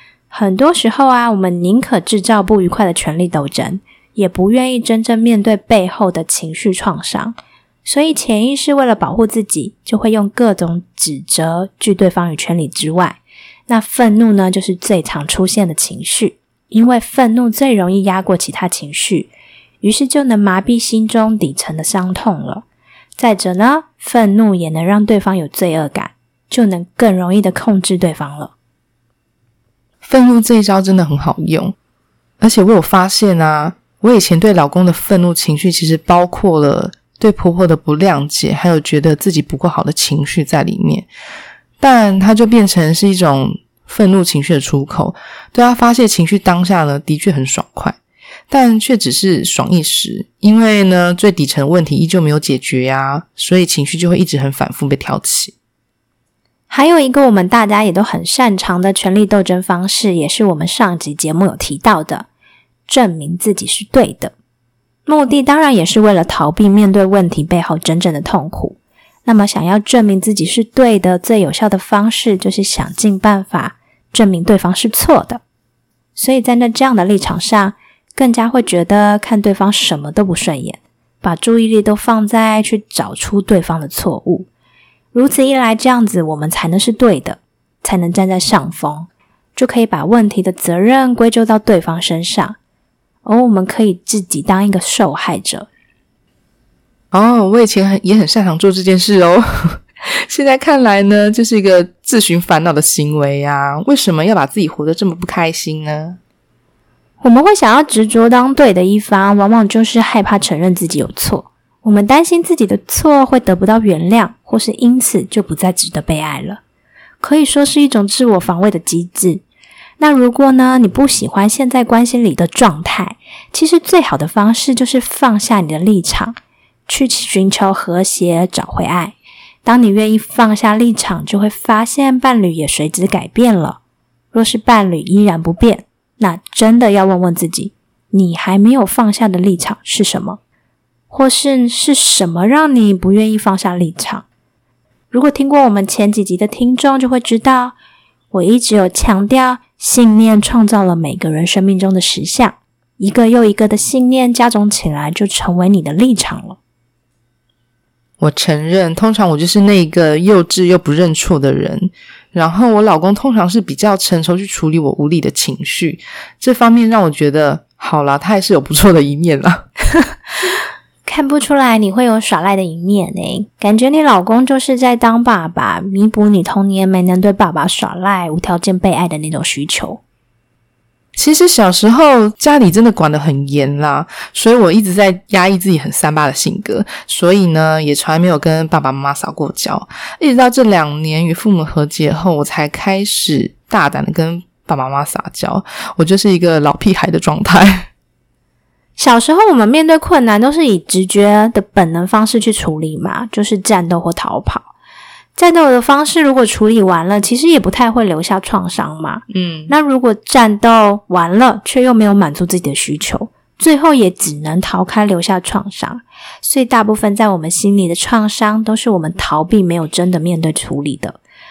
很多时候啊，我们宁可制造不愉快的权力斗争，也不愿意真正面对背后的情绪创伤。所以潜意识为了保护自己，就会用各种指责拒对方于千里之外。那愤怒呢，就是最常出现的情绪。因为愤怒最容易压过其他情绪，于是就能麻痹心中底层的伤痛了。再者呢，愤怒也能让对方有罪恶感，就能更容易的控制对方了。愤怒这一招真的很好用，而且我有发现啊，我以前对老公的愤怒情绪，其实包括了对婆婆的不谅解，还有觉得自己不够好的情绪在里面，但它就变成是一种。愤怒情绪的出口，对他发泄情绪当下呢，的确很爽快，但却只是爽一时，因为呢，最底层问题依旧没有解决呀，所以情绪就会一直很反复被挑起。还有一个我们大家也都很擅长的权力斗争方式，也是我们上集节目有提到的，证明自己是对的。目的当然也是为了逃避面对问题背后真正的痛苦。那么，想要证明自己是对的，最有效的方式就是想尽办法证明对方是错的。所以在那这样的立场上，更加会觉得看对方什么都不顺眼，把注意力都放在去找出对方的错误。如此一来，这样子我们才能是对的，才能站在上风，就可以把问题的责任归咎到对方身上，而我们可以自己当一个受害者。哦，我以前很也很擅长做这件事哦，现在看来呢，这是一个自寻烦恼的行为呀。为什么要把自己活得这么不开心呢？我们会想要执着当对的一方，往往就是害怕承认自己有错。我们担心自己的错会得不到原谅，或是因此就不再值得被爱了，可以说是一种自我防卫的机制。那如果呢，你不喜欢现在关系里的状态，其实最好的方式就是放下你的立场，去寻求和谐，找回爱。当你愿意放下立场，就会发现伴侣也随之改变了。若是伴侣依然不变，那真的要问问自己，你还没有放下的立场是什么？或是是什么让你不愿意放下立场？如果听过我们前几集的听众就会知道，我一直有强调，信念创造了每个人生命中的实相，一个又一个的信念加总起来，就成为你的立场了。我承认，通常我就是那个幼稚又不认错的人。然后我老公通常是比较成熟去处理我无理的情绪，这方面让我觉得，好啦，他还是有不错的一面啦。看不出来你会有耍赖的一面呢，感觉你老公就是在当爸爸，弥补你童年没能对爸爸耍赖、无条件被爱的那种需求。其实小时候家里真的管得很严啦，所以我一直在压抑自己很三八的性格，所以呢也从来没有跟爸爸妈妈撒过娇。一直到这两年与父母和解后，我才开始大胆的跟爸爸妈妈撒娇。我就是一个老屁孩的状态。小时候，我们面对困难都是以直觉的本能方式去处理嘛，就是战斗或逃跑。战斗的方式如果处理完了，其实也不太会留下创伤嘛。嗯，那如果战斗完了，却又没有满足自己的需求，最后也只能逃开，留下创伤。所以，大部分在我们心里的创伤，都是我们逃避，没有真的面对处理的。